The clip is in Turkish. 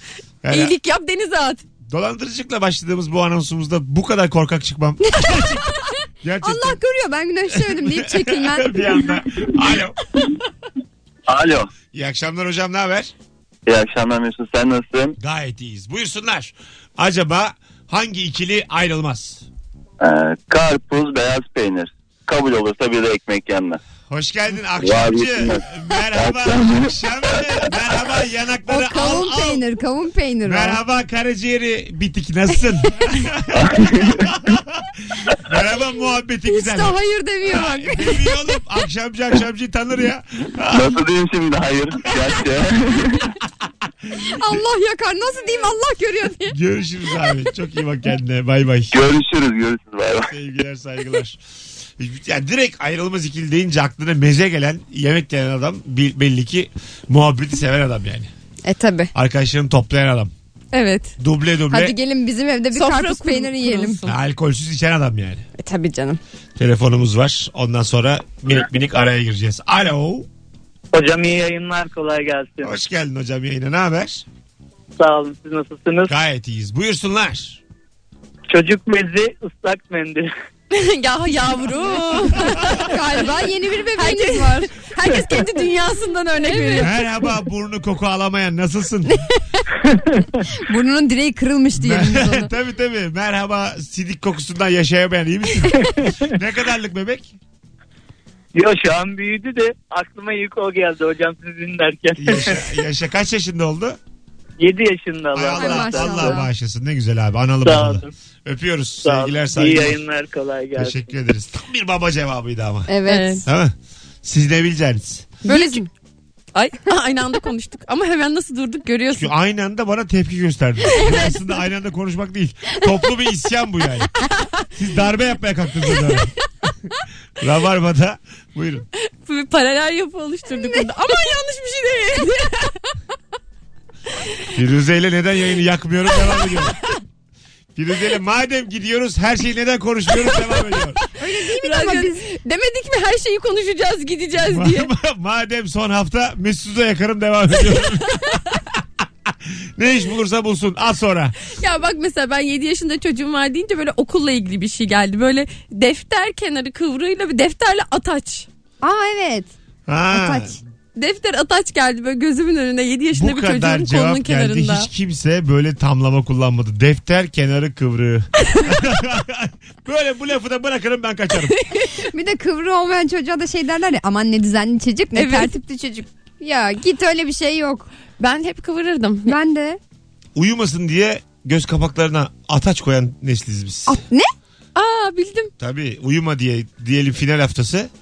Yani İyilik yap denize at. Dolandırıcılıkla başladığımız bu anonsumuzda bu kadar korkak çıkmam. Gerçek- Gerçekten. Allah görüyor ben güneşliyorum deyip çekilmen. bir anda. Alo. Alo. İyi akşamlar hocam ne haber? İyi akşamlar Mesut sen nasılsın? Gayet iyiyiz. Buyursunlar. Acaba hangi ikili ayrılmaz? Ee, karpuz beyaz peynir. Kabul olursa bir de ekmek yanına. Hoş geldin akşamcı. yesinler. Merhaba akşamcı. Merhaba O yanakları kavun al al. peynir kavun peynir o. Merhaba karaciğeri bitik nasılsın? Merhaba muhabbeti Hiç güzel. de hayır demiyor bak. Deli oğlum akşamcı akşamcı tanır ya. Nasıl diyeyim şimdi hayır? Gerçekten. Allah yakar nasıl diyeyim Allah görüyor diye. Görüşürüz abi. Çok iyi bak kendine. Bay bay. görüşürüz görüşürüz bay bay. Sevgiler saygılar. Yani direkt ayrılmaz ikili deyince aklına meze gelen yemek gelen adam bil- belli ki muhabbeti seven adam yani. E tabi. Arkadaşlarını toplayan adam. Evet. Duble duble. Hadi gelin bizim evde bir Sofra karpuz kurun- peyniri yiyelim. kurulsun. Alkolsüz içen adam yani. E tabi canım. Telefonumuz var. Ondan sonra minik minik araya gireceğiz. Alo. Hocam iyi yayınlar kolay gelsin. Hoş geldin hocam yayına. Ne haber? Sağ olun siz nasılsınız? Gayet iyiyiz. Buyursunlar. Çocuk mezi ıslak mendil. ya yavrum. Galiba yeni bir bebeğimiz Herkes var. var. Herkes kendi dünyasından örnek veriyor. Merhaba burnu koku alamayan nasılsın? Burnunun direği kırılmış diyelim biz ona. tabii tabii. Merhaba sidik kokusundan yaşayamayan iyi misin? ne kadarlık bebek? Yo şu an büyüdü de aklıma ilk o geldi hocam sizin derken. Yaşa, yaşa kaç yaşında oldu? 7 yaşında Ay Allah. Allah, maşallah. Allah bağışlasın. Ne güzel abi. Analı Sağ babalı. olun. Öpüyoruz. Sağ olun. Sevgiler İyi saygılar. yayınlar kolay gelsin. Teşekkür ederiz. Tam bir baba cevabıydı ama. Evet. Evet. Değil mi? Siz ne bileceksiniz? Böyle Ay aynı anda konuştuk ama hemen nasıl durduk görüyorsun. Çünkü aynı anda bana tepki gösterdi. Aslında aynı anda konuşmak değil. Toplu bir isyan bu yani. Siz darbe yapmaya kalktınız burada. Rabarba'da buyurun. Bir paralel yapı oluşturduk orada. Ama yanlış bir şey değil. Firuze ile neden yayını yakmıyorum devam ediyor. Firuze ile madem gidiyoruz her şeyi neden konuşmuyoruz devam ediyor. ama Radyo- biz- Demedik mi her şeyi konuşacağız gideceğiz diye. Ma- madem son hafta Mesut'a yakarım devam ediyor. ne iş bulursa bulsun az sonra. Ya bak mesela ben 7 yaşında çocuğum var deyince böyle okulla ilgili bir şey geldi. Böyle defter kenarı kıvrığıyla bir defterle ataç. Aa evet. Ha. Defter Ataç geldi böyle gözümün önüne 7 yaşında Bu bir kadar çocuğun kolunun cevap geldi. kenarında. Hiç kimse böyle tamlama kullanmadı. Defter kenarı kıvrığı. böyle bu lafı da bırakırım ben kaçarım. Bir de kıvrı olmayan çocuğa da şey derler ya aman ne düzenli çocuk ne Evet. tertipli çocuk. Ya git öyle bir şey yok. Ben hep kıvırırdım. Ben de. Uyumasın diye göz kapaklarına ataç koyan nesliz biz. Ne? Aa bildim. Tabii uyuma diye diyelim final haftası.